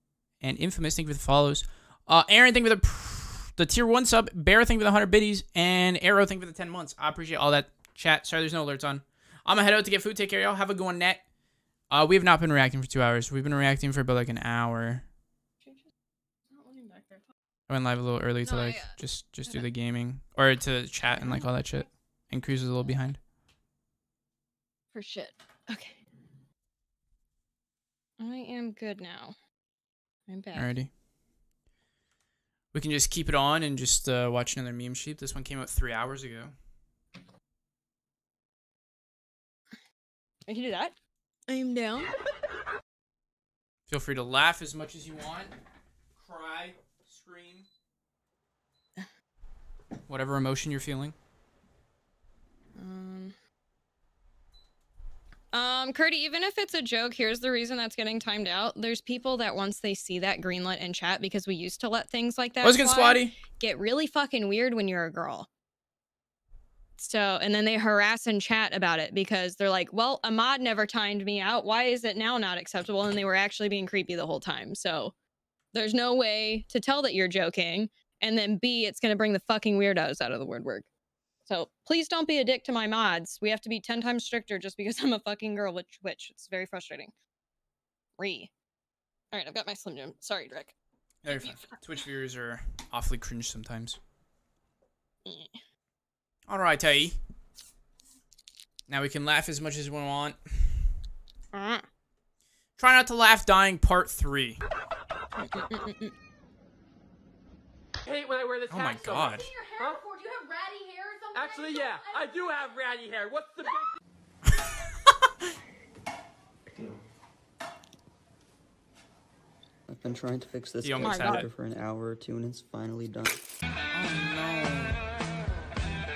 and Infamous. Thank you for the follows. Uh, Aaron, thank you for the the tier one sub. Bear, thank you for the hundred biddies, and Arrow, thank you for the ten months. I appreciate all that chat. Sorry, there's no alerts on. I'm gonna head out to get food. Take care, y'all. Have a good one, net. Uh, we have not been reacting for two hours. We've been reacting for about like an hour. I went live a little early to No, I, like uh, just just do the gaming or to chat and like all that shit. And Kruz is a little behind. For shit. Okay. I am good now. I'm back. Alrighty. We can just keep it on and just uh, watch another meme sheep. This one came out three hours ago. I can do that. I am down. Feel free to laugh as much as you want, cry, scream, whatever emotion you're feeling. Um, um, Curdy, even if it's a joke, here's the reason that's getting timed out. There's people that once they see that greenlit in chat, because we used to let things like that good, slide, Swatty? get really fucking weird when you're a girl. So, and then they harass and chat about it because they're like, well, Ahmad never timed me out. Why is it now not acceptable? And they were actually being creepy the whole time. So, there's no way to tell that you're joking. And then B, it's going to bring the fucking weirdos out of the woodwork. So please don't be a dick to my mods. We have to be 10 times stricter just because I'm a fucking girl with Twitch. It's very frustrating. Re. All right, I've got my Slim Jim. Sorry, Drake. Yeah, you're fine. Twitch viewers are awfully cringe sometimes. All right, Tay. Now we can laugh as much as we want. Uh, Try not to laugh. Dying part three. Hate when I wear this Oh my hat so much. god. Huh? Do you have ratty hair or something? Actually, yeah, I do have ratty hair. What's the big I've been trying to fix this You almost had computer for an hour or two and it's finally done.